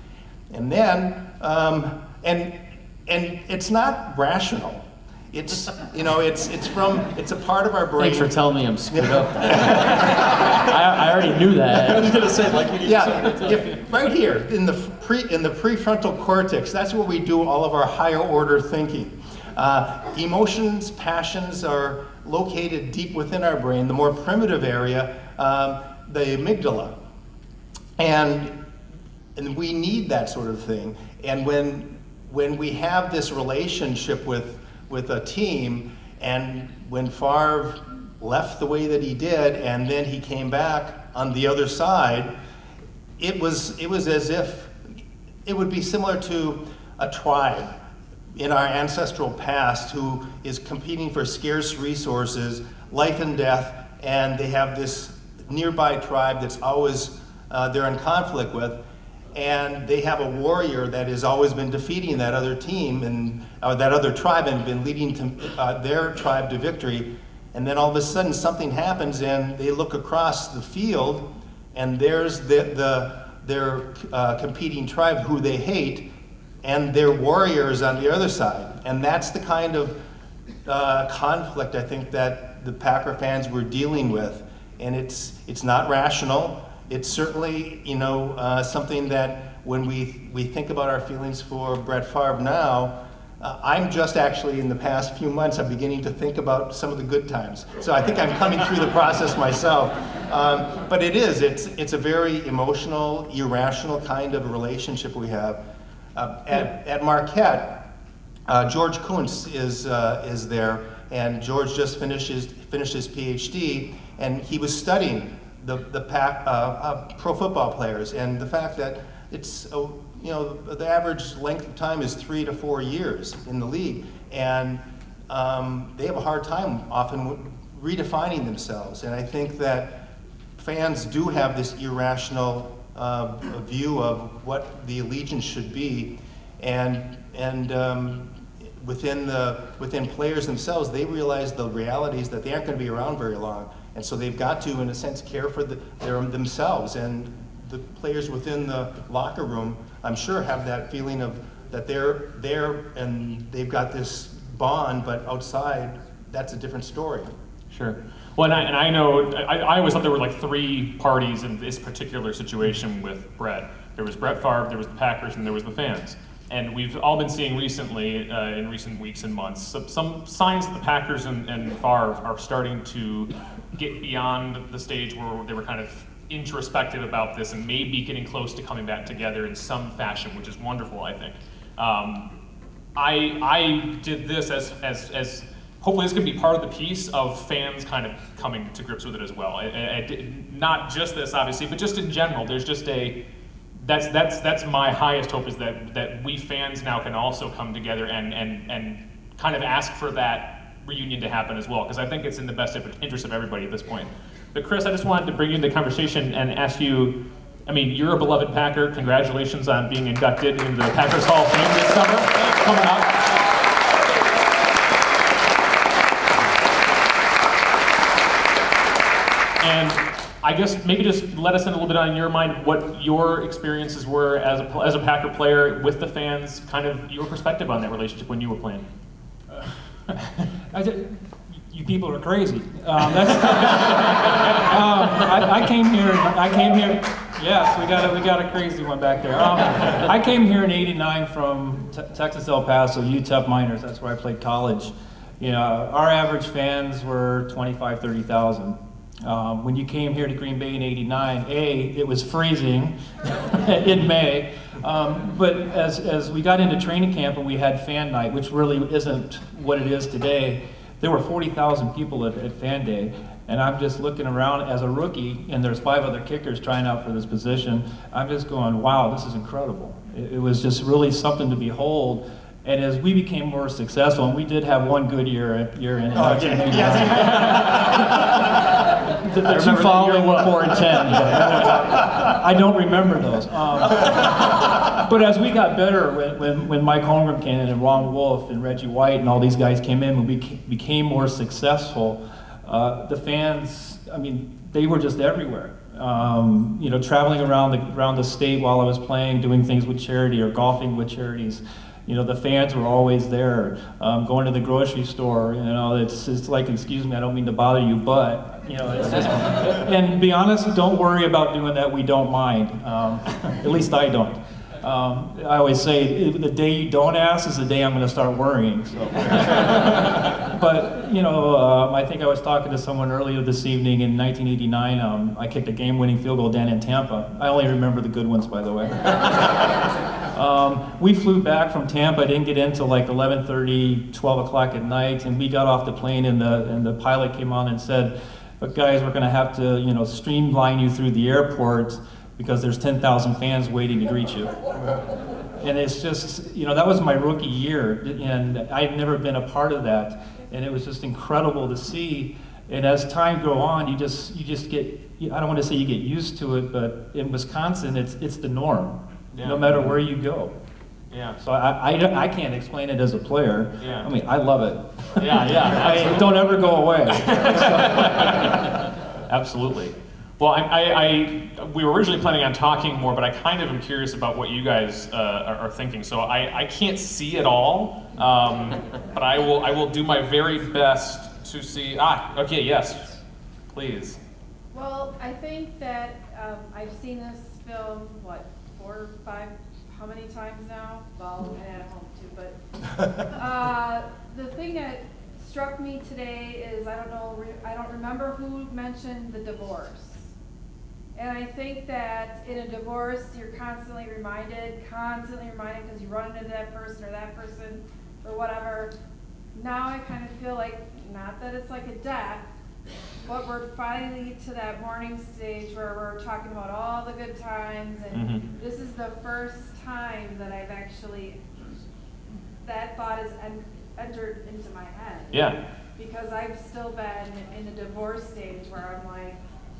And then, um, and and it's not rational. It's, you know, it's, it's from, it's a part of our brain. Thanks for telling me I'm screwed up. I, I already knew that. I was gonna say, like, you need Yeah, to if, right here in the pre in the prefrontal cortex, that's where we do all of our higher order thinking. Uh, emotions, passions are located deep within our brain. The more primitive area, um, the amygdala, and and we need that sort of thing. And when when we have this relationship with with a team, and when Favre left the way that he did, and then he came back on the other side, it was it was as if it would be similar to a tribe in our ancestral past who is competing for scarce resources, life and death, and they have this nearby tribe that's always uh, they're in conflict with, and they have a warrior that has always been defeating that other team and or that other tribe and been leading to, uh, their tribe to victory. And then all of a sudden something happens and they look across the field and there's the, the their uh, competing tribe who they hate and their warriors on the other side. And that's the kind of uh, conflict I think that the Packer fans were dealing with. And it's, it's not rational. It's certainly, you know, uh, something that when we, we think about our feelings for Brett Favre now, uh, I'm just actually in the past few months, I'm beginning to think about some of the good times. So I think I'm coming through the process myself. Um, but it is, it's, it's a very emotional, irrational kind of relationship we have. Uh, at, at Marquette, uh, George Kuntz is, uh, is there, and George just finished his, finished his PhD, and he was studying the, the pack, uh, uh, pro football players and the fact that it's, uh, you know, the average length of time is three to four years in the league, and um, they have a hard time often redefining themselves. And I think that fans do have this irrational uh, view of what the allegiance should be, and and um, within the within players themselves, they realize the realities that they aren't going to be around very long, and so they've got to, in a sense, care for the, their themselves and the players within the locker room. I'm sure have that feeling of that they're there and they've got this bond, but outside, that's a different story. Sure. Well, and I, and I know, I, I always thought there were like three parties in this particular situation with Brett. There was Brett Favre, there was the Packers, and there was the fans. And we've all been seeing recently, uh, in recent weeks and months, some, some signs that the Packers and, and Favre are starting to get beyond the stage where they were kind of introspective about this and maybe getting close to coming back together in some fashion, which is wonderful, I think. Um, I, I did this as, as, as hopefully this can be part of the piece of fans kind of coming to grips with it as well. I, I- I not just this, obviously, but just in general. There's just a that's that's that's my highest hope is that that we fans now can also come together and and and kind of ask for that reunion to happen as well because I think it's in the best interest of everybody at this point. But Chris, I just wanted to bring you into the conversation and ask you. I mean, you're a beloved Packer. Congratulations on being inducted into the Packers Hall of Fame this summer, coming up. And I guess maybe just let us in a little bit on your mind what your experiences were as a, as a Packer player with the fans, kind of your perspective on that relationship when you were playing. I ju- you people are crazy. Um, that's, um, I, I came here. I came here. Yes, we got a, we got a crazy one back there. Um, I came here in '89 from Te- Texas El Paso, UTEP Miners. That's where I played college. You know, our average fans were 25, 30,000. Um, when you came here to Green Bay in '89, a it was freezing in May. Um, but as, as we got into training camp and we had fan night, which really isn't what it is today, there were 40,000 people at, at fan day. And I'm just looking around as a rookie, and there's five other kickers trying out for this position. I'm just going, wow, this is incredible. It, it was just really something to behold. And as we became more successful, and we did have one good year, year in. Oh, yeah, the, the two following were four and ten. I don't remember those. Um, but as we got better, when, when, when Mike Holmgren came in and Ron Wolf and Reggie White and all these guys came in, when we beca- became more successful, uh, the fans, I mean, they were just everywhere. Um, you know, traveling around the around the state while I was playing, doing things with charity or golfing with charities. You know, the fans were always there. Um, going to the grocery store, you know, it's, it's like, excuse me, I don't mean to bother you, but, you know, it's just, and be honest, don't worry about doing that. We don't mind. Um, at least I don't. Um, I always say the day you don't ask is the day I'm going to start worrying. So. but you know, um, I think I was talking to someone earlier this evening in 1989. Um, I kicked a game-winning field goal down in Tampa. I only remember the good ones, by the way. Um, we flew back from Tampa. I didn't get in until like 11:30, 12 o'clock at night, and we got off the plane, and the and the pilot came on and said, "But guys, we're going to have to, you know, streamline you through the airport." because there's 10,000 fans waiting to greet you. And it's just, you know, that was my rookie year, and I'd never been a part of that. And it was just incredible to see. And as time go on, you just, you just get, I don't want to say you get used to it, but in Wisconsin, it's, it's the norm, Yeah. no matter where you go. Yeah. So I, I, I can't explain it as a player. Yeah. I mean, I love it. Yeah, yeah, I mean, don't ever go away. Absolutely. Well, I, I, I, we were originally planning on talking more, but I kind of am curious about what you guys uh, are, are thinking. So I, I can't see it all, um, but I will, I will do my very best to see. Ah, okay, yes, please. Well, I think that um, I've seen this film, what, four or five, how many times now? Well, and at home too, but uh, the thing that struck me today is I don't know, re- I don't remember who mentioned the divorce. And I think that in a divorce, you're constantly reminded, constantly reminded because you run into that person or that person or whatever. Now I kind of feel like, not that it's like a death, but we're finally to that mourning stage where we're talking about all the good times and Mhm. this is the first time that I've actually, that thought has en- entered into my head. Yeah. Because I've still been in the divorce stage where I'm like,